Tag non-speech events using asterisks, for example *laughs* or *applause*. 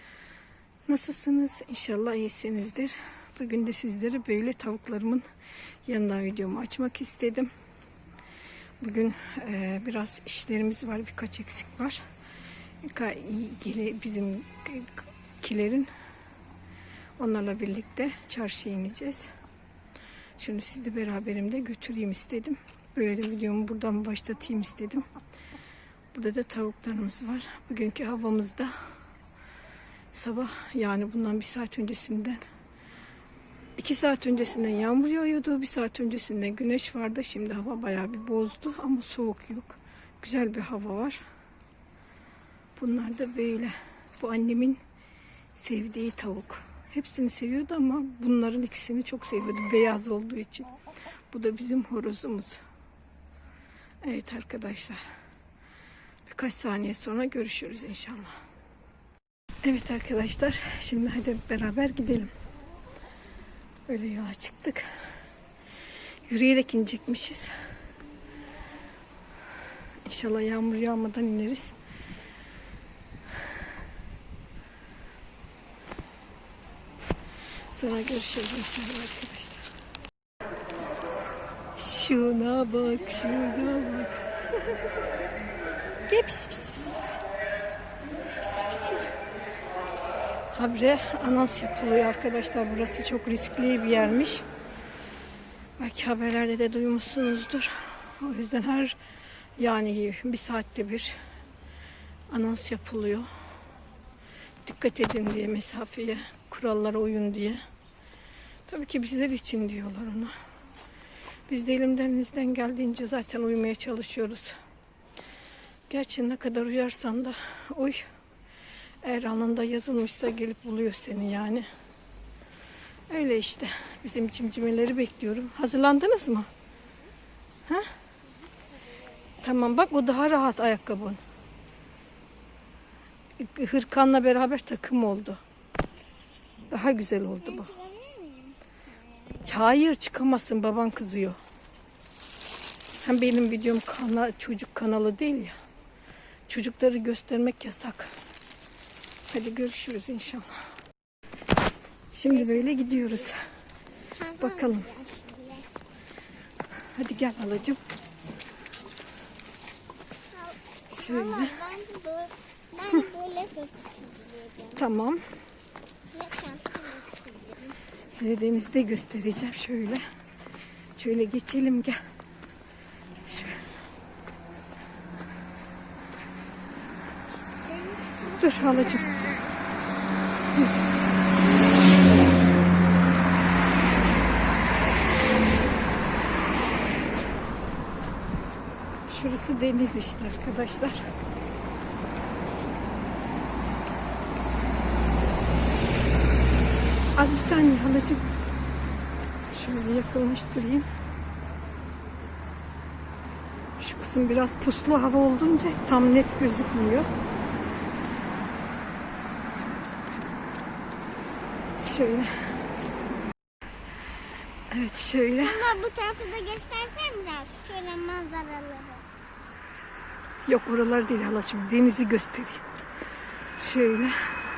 Nasılsınız? İnşallah iyisinizdir. Bugün de sizlere böyle tavuklarımın yanından videomu açmak istedim. Bugün e, biraz işlerimiz var, birkaç eksik var. Ka- ilgili bizim kilerin onlarla birlikte çarşıya ineceğiz. Şimdi sizi de beraberimde götüreyim istedim. Böyle de videomu buradan başlatayım istedim. Burada da tavuklarımız var. Bugünkü havamızda sabah yani bundan bir saat öncesinden iki saat öncesinden yağmur yağıyordu. Bir saat öncesinden güneş vardı. Şimdi hava bayağı bir bozdu ama soğuk yok. Güzel bir hava var. Bunlar da böyle. Bu annemin sevdiği tavuk. Hepsini seviyordu ama bunların ikisini çok seviyordu. Beyaz olduğu için. Bu da bizim horozumuz. Evet arkadaşlar. Birkaç saniye sonra görüşürüz inşallah. Evet arkadaşlar. Şimdi hadi beraber gidelim. Böyle yola çıktık. Yürüyerek inecekmişiz. İnşallah yağmur yağmadan ineriz. Sonra görüşürüz inşallah arkadaşlar. Şuna bak, şuna bak. *laughs* Gel pis pis pis pis. Pis pis. Habre anons yapılıyor arkadaşlar. Burası çok riskli bir yermiş. Belki haberlerde de duymuşsunuzdur. O yüzden her yani bir saatte bir anons yapılıyor. Dikkat edin diye mesafeye, kurallara uyun diye. Tabii ki bizler için diyorlar ona. Biz de elimden geldiğince zaten uyumaya çalışıyoruz. Gerçi ne kadar uyarsan da uy. Eğer anında yazılmışsa gelip buluyor seni yani. Öyle işte. Bizim cimcimeleri bekliyorum. Hazırlandınız mı? Ha? Tamam bak o daha rahat ayakkabın. Hırkanla beraber takım oldu. Daha güzel oldu bu. Hayır çıkamazsın baban kızıyor. Hem benim videom kana, çocuk kanalı değil ya. Çocukları göstermek yasak. Hadi görüşürüz inşallah. Şimdi böyle gidiyoruz. Bakalım. Hadi gel halacığım. Şöyle. Ama ben de böyle, ben de böyle götürüyorum. Tamam. Size denizi de göstereceğim. Şöyle. Şöyle geçelim gel. Dur halacığım. Şurası deniz işte arkadaşlar. Az bir saniye halacığım. Şöyle yakınlaştırayım. Şu kısım biraz puslu hava olduğunca tam net gözükmüyor. Şöyle. Evet şöyle. Ama bu tarafı da göstersen biraz. Şöyle manzaraları. Yok oralar değil halacığım. Denizi göstereyim. Şöyle.